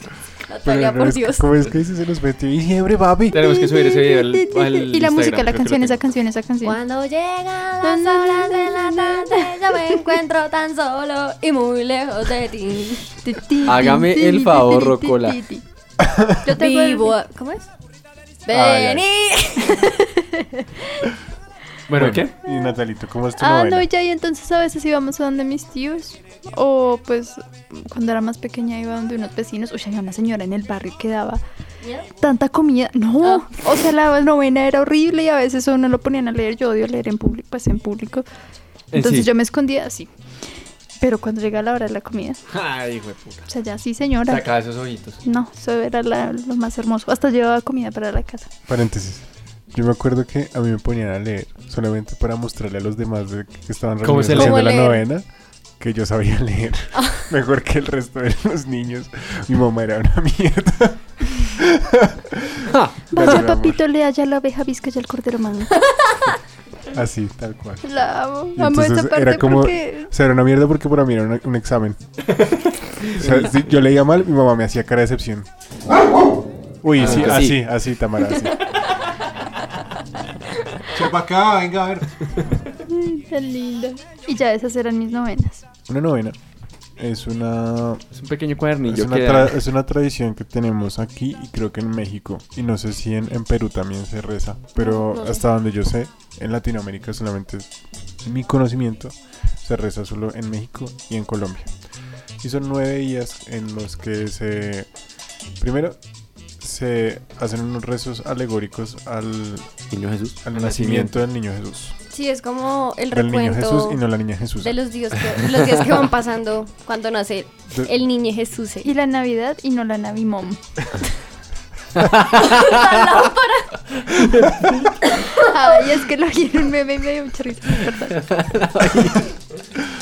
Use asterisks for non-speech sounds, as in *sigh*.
Natalia, por es que- Dios. ¿Cómo es que dices en los 20 de diciembre, papi? Tenemos que subir ese video *laughs* al, al y la Instagram, música, la creo que lo canción, esa tengo. canción, esa canción. Cuando llegan las horas de la tarde, yo me encuentro tan solo y muy lejos de ti. Ti, ti, Hágame ti, el ti, favor, ti, ti, Rocola. ti, ti. Yo tengo el- Vivo, a- ¿cómo es? Ay, ay. Vení. *laughs* Bueno, ¿qué? Y Natalito, ¿cómo es tu Ah, novena? no, ya, y entonces a veces íbamos a donde mis tíos. O pues cuando era más pequeña iba donde unos vecinos. Uy, había una señora en el barrio que daba tanta comida. No, o sea, la novena era horrible y a veces a uno lo ponían a leer. Yo odio leer en público, pues en público. En Entonces sí. yo me escondía así. Pero cuando llega la hora de la comida, Ay, hijo de puta. o sea, ya sí, señora. Sacaba esos ojitos. No, eso era la- lo más hermoso. Hasta llevaba comida para la casa. Paréntesis. Yo me acuerdo que a mí me ponían a leer solamente para mostrarle a los demás de que estaban ¿Cómo se reunidos haciendo lee? la ¿Cómo leer? novena que yo sabía *laughs* leer mejor que el resto de los niños. Mi mamá era una *laughs* mierda. Gracias, Ah. Vaya amor. papito, lea ya la abeja visca y el cordero *laughs* mango. Así, tal cual. La amo. Y Amo esa entonces parte era como, porque... o sea, era una mierda porque para mí era una- un examen. O sea, si yo leía mal, mi mamá me hacía cara de decepción. Uy, sí, Ah, así, sí. así, Tamara, así. Chepa acá, venga a ver. Ay, Tan linda. Y ya esas eran mis novenas. Una novena es una Es un pequeño es cuadernillo una, que tra- da- es una tradición que tenemos aquí y creo que en México y no sé si en, en Perú también se reza, pero No, no sé. hasta donde yo sé en Latinoamérica solamente es- mi conocimiento se reza solo en México y en Colombia. Y son nueve días en los que se primero se hacen unos rezos alegóricos al, Y no Jesús. al nacimiento del niño Jesús, Sí, es como el del niño Jesús recuento y no la niña Jesús. de los días que, los días que van pasando cuando nace *laughs* De- el niño Jesús. Y la Navidad y no la *laughs* Navimom. *laughs* Ay, es que lo vi en un meme y me dio mucha risa. ¿verdad?